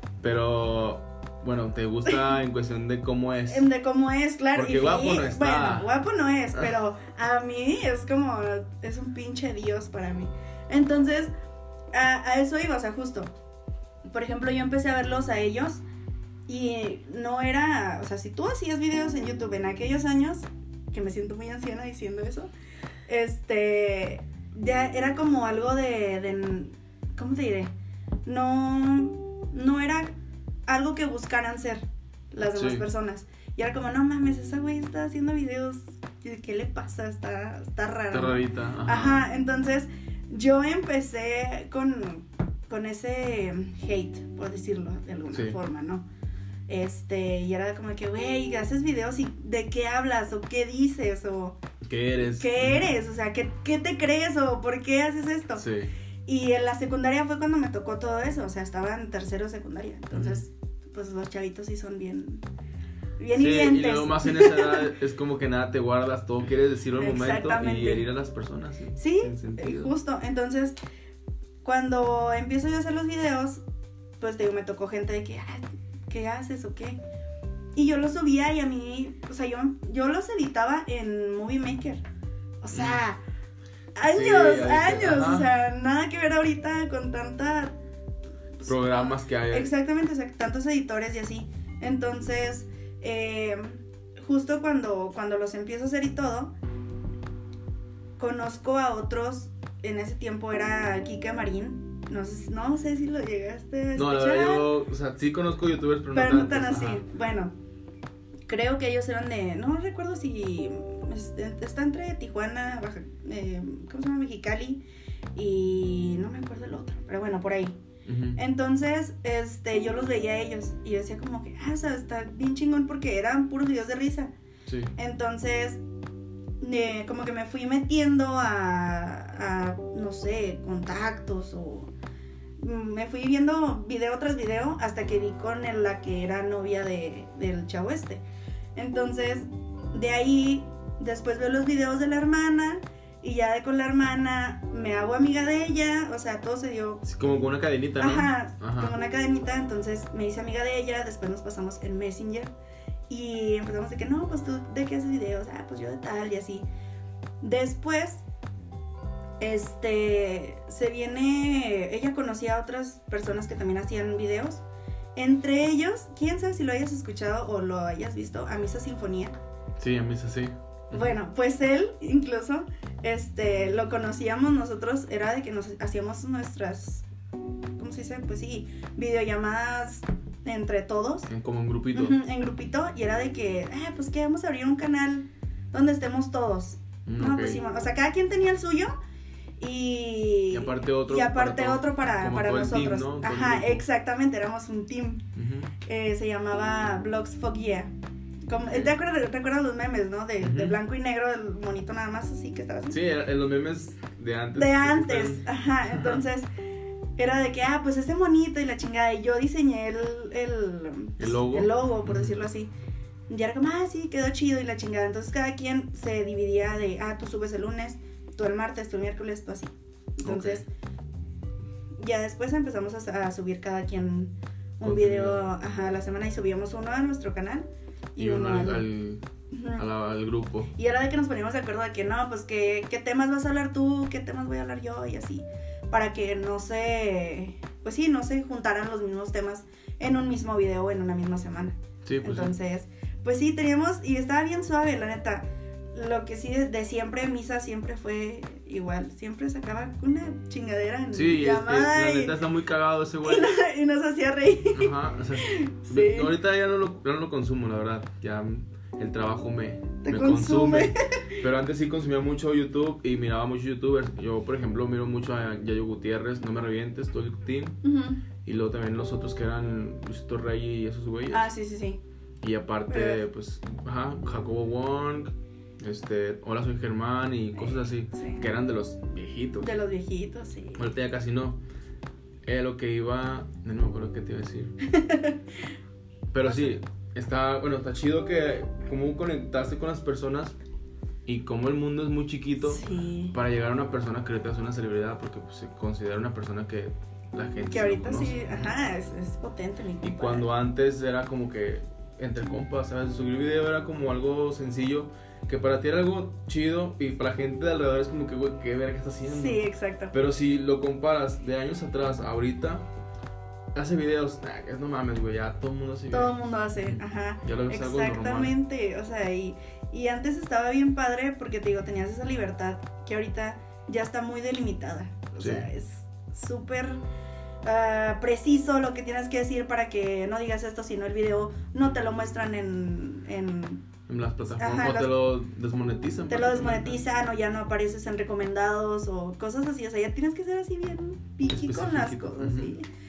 pero bueno, te gusta en cuestión de cómo es. De cómo es, claro. Porque y guapo no está. Bueno, guapo no es, Ah. pero a mí es como, es un pinche dios para mí. Entonces, a, a eso iba, o sea, justo. Por ejemplo, yo empecé a verlos a ellos y no era, o sea, si tú hacías videos en YouTube en aquellos años, que me siento muy anciana diciendo eso, este, ya era como algo de, de ¿cómo te diré? No, no era algo que buscaran ser las demás Sí. personas. Y era como, no mames, esa güey está haciendo videos, ¿qué le pasa? Está, está rara. Está ¿no?". rarita. Ajá. Ajá, entonces yo empecé con, con ese hate, por decirlo de alguna Sí. forma, ¿no? Este, y era como que, güey, haces videos y de qué hablas o qué dices o ¿Qué eres? qué eres, o sea, ¿qué, qué te crees o por qué haces esto? Sí. Y en la secundaria fue cuando me tocó todo eso, o sea, estaba en tercero secundaria, entonces, pues los chavitos sí son bien, bien Sí, y luego más en esa edad es como que nada te guardas, todo quieres decirlo al momento y herir a las personas. Sí, Sí, justo. Entonces, cuando empiezo yo a hacer los videos, pues te digo, me tocó gente de que, "Ah, ¿qué haces o qué? Y yo los subía y a mí, o sea, yo, yo los editaba en Movie Maker. O sea, años, ahorita, años. ajá. O sea, nada que ver ahorita con tanta... Programas que hay. Exactamente, o sea, tantos editores y así. Entonces, eh, justo cuando, cuando los empiezo a hacer y todo, conozco a otros. En ese tiempo era Kike Marín. No sé, no sé si lo llegaste a No, la verdad yo, o sea, sí conozco youtubers, pero, pero no tan así. ajá. Bueno, creo que ellos eran de. No recuerdo si. es- Está entre Tijuana, Baja, eh, ¿cómo se llama? Mexicali. Y no me acuerdo el otro. Pero bueno, por ahí. Entonces, este, yo los veía a ellos y yo decía como que, ah, o sea, está bien chingón porque eran puros videos de risa. Sí. Entonces, eh, como que me fui metiendo a, a, no sé, contactos o me fui viendo video tras video hasta que di con el- la que era novia de, del chavo este. Entonces, de ahí, después veo los videos de la hermana y ya de con la hermana me hago amiga de ella, o sea, todo se dio Sí, como con una cadenita, ¿no? Ajá, Ajá. como una cadenita, entonces me hice amiga de ella, después nos pasamos en Messenger y empezamos de que no, pues tú de qué haces videos, ah, pues yo de tal y así. Después, este, se viene, ella conocía a otras personas que también hacían videos, entre ellos, quién sabe si lo hayas escuchado o lo hayas visto, a Misa Sinfonía. Sí, a mí es así. Bueno, pues él incluso, este, lo conocíamos nosotros, era de que nos hacíamos nuestras, ¿cómo se dice? Pues sí, videollamadas entre todos, En- Como un grupito. en grupito, y era de que, ah, pues que vamos a abrir un canal donde estemos todos. Mm, No, pues sí, o sea, cada quien tenía el suyo y... Y aparte otro. y aparte para otro para, para team, nosotros. Ajá, exactamente, éramos un team. Eh, se llamaba Blogs. Como, ¿te, acuerdas, te acuerdas los memes, no? De, blanco y negro, el monito nada más así que estaba así. Sí, en los memes de antes. De antes, ajá. Entonces, era de que, ah, pues ese monito y la chingada. Y yo diseñé el, el, El logo. el logo, por decirlo así. Y era como, ah, sí, quedó chido y la chingada. Entonces, cada quien se dividía de, ah, tú subes el lunes, tú el martes, tú el miércoles, tú así. Entonces, ya después empezamos a, a subir cada quien un video ajá, a la semana y subíamos uno a nuestro canal y, Y uno al, al- al al grupo. Y era de que nos poníamos de acuerdo de que no, pues que, qué temas vas a hablar tú, qué temas voy a hablar yo y así. Para que no se, pues sí, no se juntaran los mismos temas en un mismo video en una misma semana. Sí, pues Entonces, pues sí, teníamos, y estaba bien suave, la neta. Lo que sí de, siempre, misa siempre fue igual. Siempre sacaba una chingadera en sí, llamada. Sí, la neta está muy cagado ese güey. Y, nos hacía reír. Ajá, o sea, sí. ahorita ya no lo, no lo consumo, la verdad. Ya el trabajo me, me consume. Pero antes sí consumía mucho YouTube y miraba muchos youtubers. Yo, por ejemplo, miro mucho a Yayo Gutiérrez, No Me Revientes, todo el team. Y luego también los otros que eran Luisito Rey y esos güeyes. Ah, sí, sí, sí. Y aparte, pues, ajá, Jacobo Wong, este, Hola soy Germán y cosas así, que eran de los viejitos. De los viejitos, sí. Ahorita ya casi no. Era lo que iba, no me acuerdo qué te iba a decir. Pero sí, está, bueno, está chido que cómo conectaste con las personas y cómo el mundo es muy chiquito para llegar a una persona que ahorita es una celebridad porque pues, se considera una persona que la gente que ahorita sí ajá es, es potente mi y cuando antes era como que entre compas sabes subir video era como algo sencillo que para ti era algo chido y para la gente de alrededor es como que güey qué ver qué está haciendo. Sí exacto. Pero si lo comparas de años atrás a ahorita hace videos, nah, no mames, güey, ya todo el mundo hace Todo el mundo hace, ajá. Ya lo Exactamente, o sea, y, y antes estaba bien padre porque te digo, tenías esa libertad que ahorita ya está muy delimitada. O sea, es súper uh, preciso lo que tienes que decir para que no digas esto, sino el video no te lo muestran en... en en las plataformas o te lo desmonetizan. Te lo desmonetizan o ya no apareces en recomendados o cosas así. O sea, ya tienes que ser así bien piqui con las cosas. ¿sí?